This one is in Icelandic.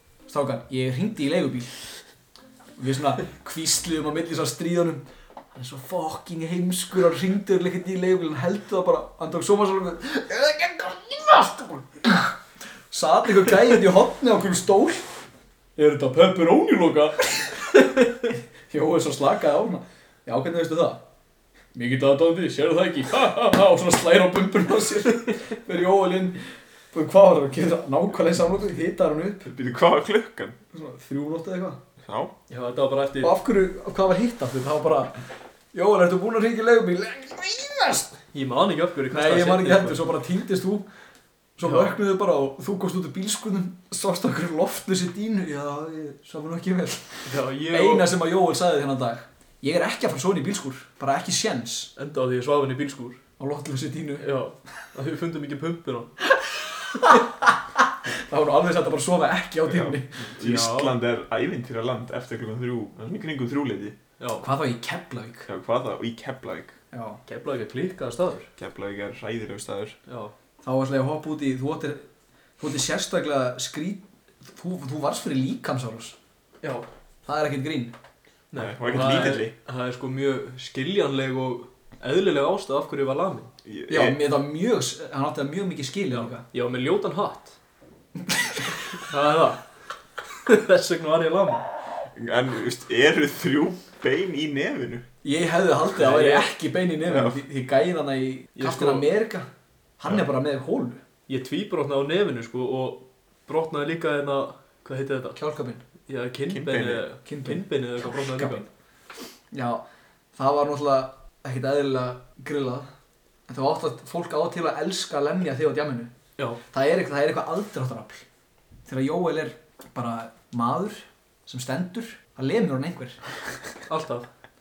strákar, ég ringdi í leigubíl við svona kvísluðum á millis á stríðunum hann er svo fokking heimskur hann ringdi auðvitað ekkert í leigubíl hann heldur það bara, hann tók sómasamlunum eða ekki að grínast sat einhver gæðin í hotni á einhverjum stól er þetta pepperoni loka? Jó, þess að slakaði á hana Já, hvernig veistu það? Mikið aðdáðandi, sérðu það ekki? Ha, ha, ha, og svona slæra á bumbunum á sér fyrir Jóelinn Búin hvað var það, getur nákvæmlega samlokum, hittar hann upp byrju, hvað var klukkan? svona þrjúnótt eða eitthvað Já, Já, þetta var bara eftir Og af hverju, hvað var hitt aftur? Það var bara Jóel, ertu búin að ringja í leigubíl? Grínast! Ég man ekki af hverju ég Nei, kastaði ég man ekki seinni, heldur, sko. svo bara týndist þú Svo Já. vöknuðu bara og þú komst út úr bílskunum Sást okkur loftlu sér dínu Já, ég sá nú ekki vel Já, ég og sko. eina sem að Jóel sagði þennan dag ég er ekki að fara svona í bílskur, bara ekki sjens Enda á því ég svaf henni í bílskúr á lottlösi tínu, Já, að við fundum ekki pumpuna þá er nú alveg sætt að bara sofa ekki á tímunni Já. Ísland er ævintýra land eftir klukkan þrjú, það er svona í kringum þrjúleiti. Já, hvað þá í Keflavík Já, hvað það? Og í Keflavík. Já. keflaði ekki að klikkaða staður Keflavík er ræðileg staður. Já, þá ætla ég að hoppa út í þú ættir, þú ættir sérstaklega skrít þú, þú varst fyrir líkamsárás já það er ekkert grín Nei, og ekkert það er- lítilli. Það er sko mjög skiljanleg og eðlileg ástæð af hverju ég var lamin Ég- Já, ég- mér það mjög, hann átti það mjög mikið skilja já. Ég var með ljótan hatt Það er það Þess vegna var ég lamin En, þú veist, eru þrjú bein í nefinu? Ég hefði haldið að það Nei, væri ég- ekki bein í nefnum Já. því, því gæðana í Ég Captain sko- America hann Já. er bara með hólu, Ég tvíbrotnaði á nefinu sko og brotnaði líka hérna Hvað heiti þetta? kjálkabinn, Já, Kinnbeini. kinnbeini kindbinn Kinnbeini eða eitthvað brotnaði líka Já, það var náttúrulega ekkert eðlilega grillað En þú átt að fólk á til að elska að lemja þig á djaminu Já, Það er eitthvað, það er eitthvað aðdráttarafl Þegar Jóel er bara maður sem stendur Það lemur hann einhver alltaf